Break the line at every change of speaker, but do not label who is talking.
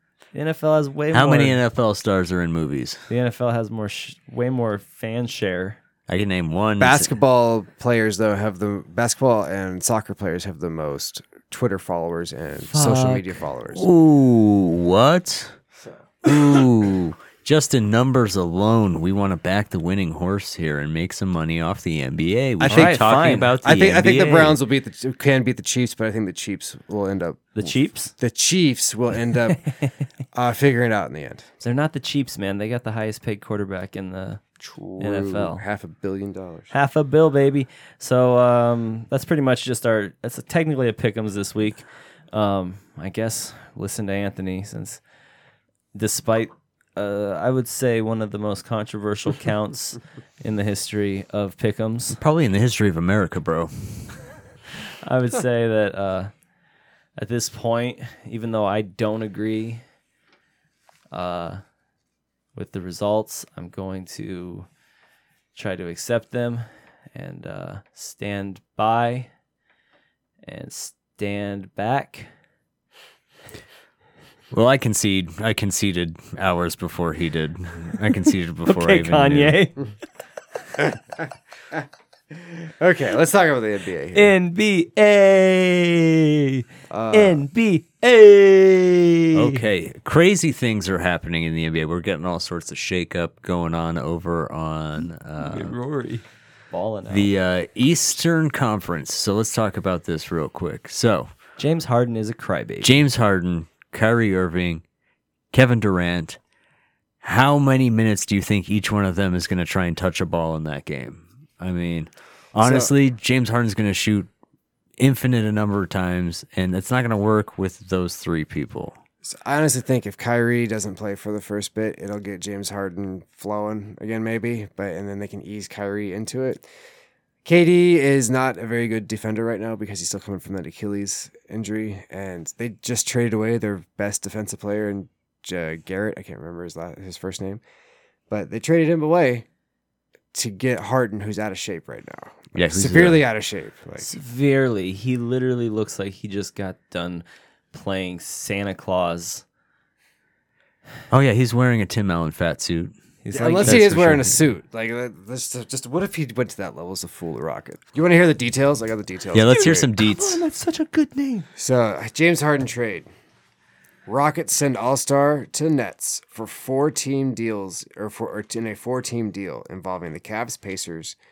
The NFL has way
How
more.
many NFL stars are in movies?
the NFL has more sh- way more fan share.
I can name one.
Basketball players though have the basketball and soccer players have the most Twitter followers and social media followers.
Ooh, what? Ooh, just in numbers alone, we want to back the winning horse here and make some money off the NBA. We
I
should
think-
be talking
fine.
about the
I think I think the
NBA.
Browns will beat the can beat the Chiefs, but I think the Chiefs will end up
The Cheaps?
the Chiefs will end up uh, figuring it out in the end.
They're not the Cheaps, man. They got the highest paid quarterback in the
True.
NFL.
half a billion dollars.
half a bill, baby. So um, that's pretty much just our. That's technically a pickums this week. Um, I guess listen to Anthony since, despite, uh, I would say one of the most controversial counts in the history of pickums.
Probably in the history of America, bro.
I would say that uh, at this point, even though I don't agree uh, with the results, I'm going to try to accept them and uh, stand by and stand back.
Well, I concede. I conceded hours before he did. I conceded before I
Okay,
even knew.
Kanye.
Okay, let's talk about the NBA. Here.
NBA. NBA.
Uh. Okay, crazy things are happening in the NBA. We're getting all sorts of shakeup going on over on uh,
Rory. Balling out.
the uh, Eastern Conference. So let's talk about this real quick. So
James Harden is a crybaby.
James Harden, Kyrie Irving, Kevin Durant. How many minutes do you think each one of them is going to try and touch a ball in that game? I mean, honestly, James Harden's going to shoot infinite a number of times, and it's not going to work with those three people.
So I honestly think if Kyrie doesn't play for the first bit, it'll get James Harden flowing again, maybe. But and then they can ease Kyrie into it. KD is not a very good defender right now because he's still coming from that Achilles injury, and they just traded away their best defensive player and J- Garrett. I can't remember his last, his first name, but they traded him away to get Harden, who's out of shape right now,
Yeah, who's uh,
severely out of shape. Like
severely. He literally looks like he just got done playing Santa Claus.
Oh yeah, he's wearing a Tim Allen fat suit.
He's
Yeah,
like,
unless
that's
he is
for
wearing
sure.
a suit. Like, that- that's just, just what if he went to that level as a fool to rocket? You want to hear the details? I got the details.
Yeah, let's hear some deets.
Oh, that's such a good name.
So, James Harden trade. Rockets send All Star to Nets for four team deals, or for or in a four team deal involving the Cavs, Pacers,